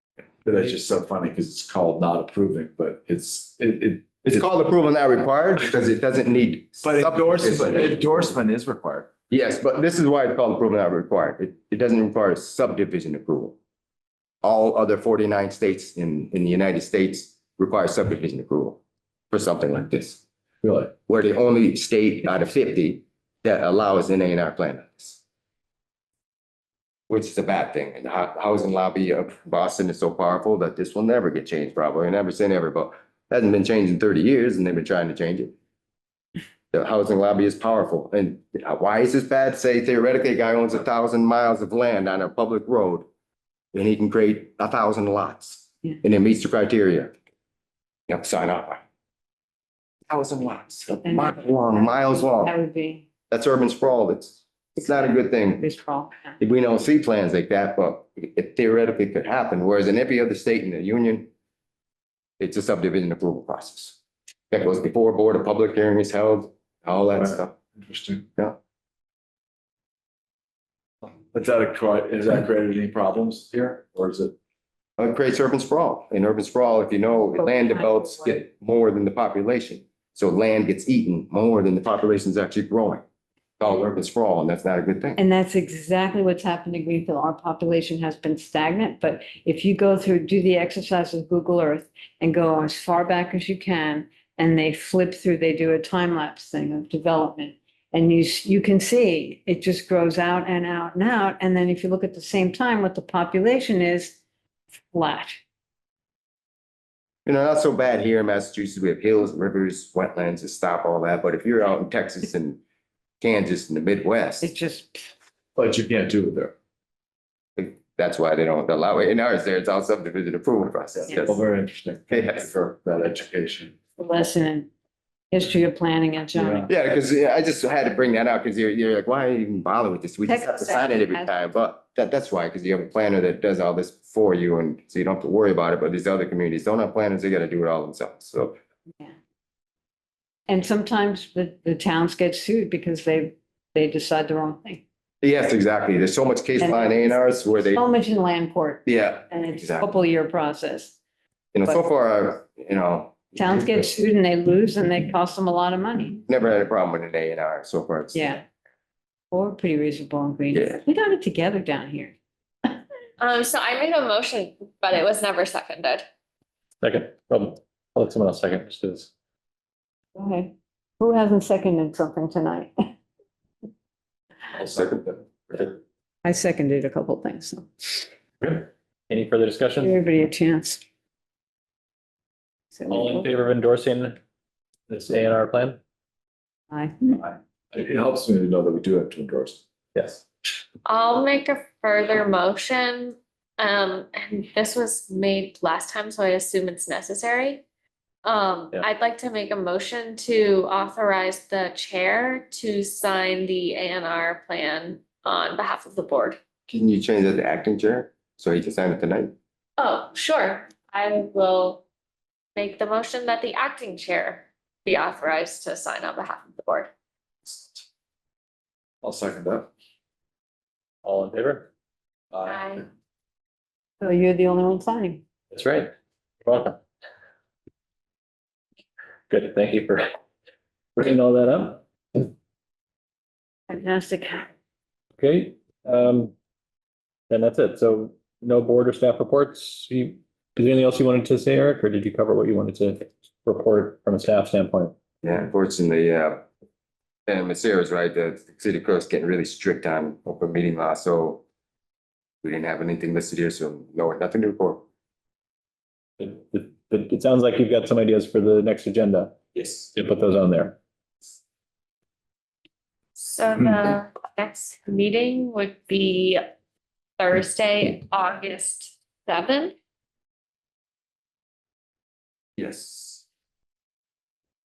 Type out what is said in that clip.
But that's just so funny because it's called not approving, but it's, it, it. It's called approval not required because it doesn't need. subdivision. endorsement is required. Yes, but this is why it's called approval not required. It, it doesn't require subdivision approval. All other forty-nine states in, in the United States require subdivision approval for something like this. Really? We're the only state out of fifty that allows an A and R plan. on this. Which is a bad thing. And the hou- housing lobby of Boston is so powerful that this will never get changed probably. Never say never, but hasn't been changed in thirty years and they've been trying to change it. The housing lobby is powerful. And why is this bad? Say theoretically, a guy owns a thousand miles of land on a public road and he can create a thousand lots Yeah. and it meets the criteria. You have to sign off. Thousand lots, And- miles long, miles That long. would be That's urban sprawl. It's, it's not a good thing. this fall. yeah. We don't see plans like that, but it theoretically could happen, whereas in every other state in the union, it's a subdivision approval process. That goes before a board, a public hearing is held, all that stuff. Interesting. Yeah. Is that a, cri- has that created any problems here or is it? It creates urban sprawl. In urban sprawl, if you know, land develops get more than the population. So land gets eaten more than the population is actually growing. Called urban sprawl, and that's not a good thing. And that's exactly what's happened to Greenfield. Our population has been stagnant, but if you go through, do the exercise with Google Earth and go as far back as you can, and they flip through, they do a time lapse thing of development. And you, s- you can see it just grows out and out and out. And then if you look at the same time, what the population is flat. You know, not so bad here in Massachusetts. We have hills, rivers, wetlands to stop all that. But if you're out in Texas and Kansas and the Midwest, It just, But you can't do it there. that's why they don't allow it. In ours, there, it's all subdivision approval process. Yes. Well, very interesting. Yes. For that education. lesson in history of planning and zoning. Yeah, because I just had to bring that out because you're, you're like, why even bother with this? We just have to sign it every time. But that, that's why, because you have a planner that does all this for you and so you don't have to worry about it. But these other communities don't have planners. They got to do it all themselves. So And sometimes the, the towns get sued because they, they decide the wrong thing. yes, exactly. There's so much case line A and Rs where they, So much in land court yeah, and it's a Exactly. couple year process. you know, so far, you know. Towns get sued and they lose and they cost them a lot of money. Never had a problem with an A and R so far. It's- Yeah. Or pretty reasonable in Green. Yeah. We got it together down here. Um, so I made a motion, but it was never seconded. Second, um, I'll let someone else second, just do this. Go ahead. Who hasn't seconded something tonight? I'll second that. I seconded a couple things. so Any further Give discussion? everybody a chance. So All in favor of endorsing this A and R plan? Aye. It it helps me to know that we do have to endorse. Yes. I'll make a further motion. Um, and this was made last time, so I assume it's necessary. Um, Yeah. I'd like to make a motion to authorize the chair to sign the A and R plan on behalf of the board. Can you change that to acting chair? So he can sign it tonight? Oh, sure. I will make the motion that the acting chair be authorized to sign on behalf of the board. I'll second that. All in favor? Aye. So you're the only one signing. That's right. You're Welcome. Good, thank you for bringing all that up. Fantastic. Okay, um, then that's it. So no board or staff reports. You, is there anything else you wanted to say, Eric, or did you cover what you wanted to report from a staff standpoint? Yeah, unfortunately, yeah. And Messrs. right, the city clerk's getting really strict on open meeting law, so we didn't have anything listed here, so no, nothing to report. It, it, it sounds like you've got some ideas for the next agenda. Yes. You put those on there. So the next meeting would be Thursday, August seventh. Yes.